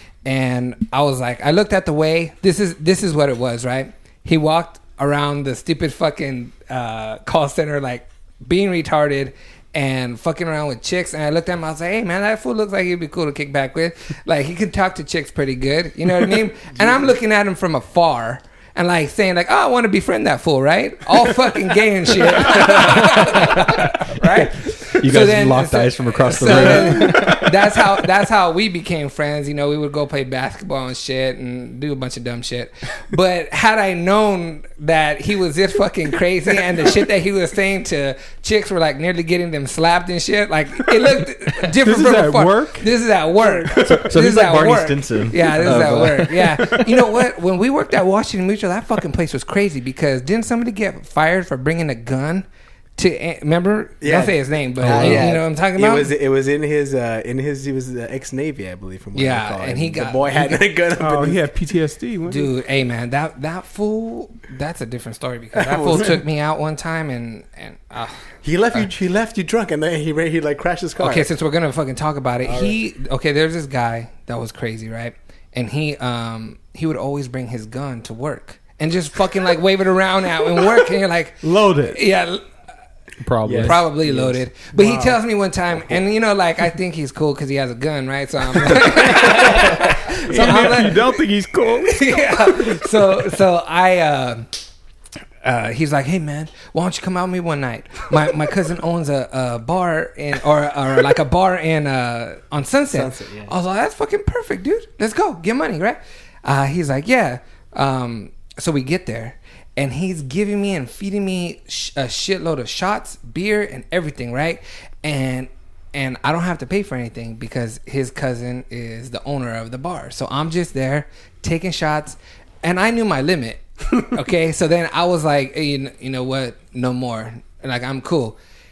And I was like, I looked at the way. This is this is what it was, right? He walked around the stupid fucking uh, call center like being retarded and fucking around with chicks. And I looked at him. I was like, "Hey, man, that fool looks like he'd be cool to kick back with. Like he can talk to chicks pretty good. You know what I mean?" And I'm looking at him from afar. And like saying like, oh, I want to befriend that fool, right? All fucking gay and shit, right? You guys locked eyes from across the room. then that's how that's how we became friends. You know, we would go play basketball and shit and do a bunch of dumb shit. But had I known that he was this fucking crazy and the shit that he was saying to chicks were like nearly getting them slapped and shit, like it looked different This is from at afar. work? This is at work. So this he's is like at Barney work. Stinson. Yeah, this is of, at uh, work. Yeah, you know what? When we worked at Washington Mutual, that fucking place was crazy because didn't somebody get fired for bringing a gun? To remember, Yeah. don't say his name, but Uh, Oh, you, yeah. you know what I'm talking about. It was it was in his uh, in his he was uh, ex Navy, I believe, from what Yeah, I recall. and he the got- boy he had got- a gun up Oh, in he his- had PTSD. wasn't he? Dude, hey man, that that fool, that's a different story because that fool took me out one time and and uh, He left you he left you drunk, and then he ra- he like crashed his car. okay, since we're gonna fucking talk about it, he okay, there's this guy that was crazy, right? And he um he would always bring his gun to work and just fucking like wave it around out in work, and you're like, Loaded. yeah, Probably. Yes. probably loaded. But he tells me one time, and you know, like I think he's cool because he has a gun, right? So I'm like, so I'm like- You don't think he's cool? yeah. So so I uh, uh, he's like, hey man, why don't you come out with me one night? My my cousin owns a, a bar in or or like a bar in uh on Sunset. Sunset, yeah. I was like, that's fucking perfect, dude. Let's go get money, right? Uh, he's like, yeah. Um, so we get there. And he's giving me and feeding me sh- a shitload of shots, beer, and everything, right? And and I don't have to pay for anything because his cousin is the owner of the bar. So I'm just there taking shots, and I knew my limit. okay, so then I was like, hey, you kn- you know what? No more. Like I'm cool.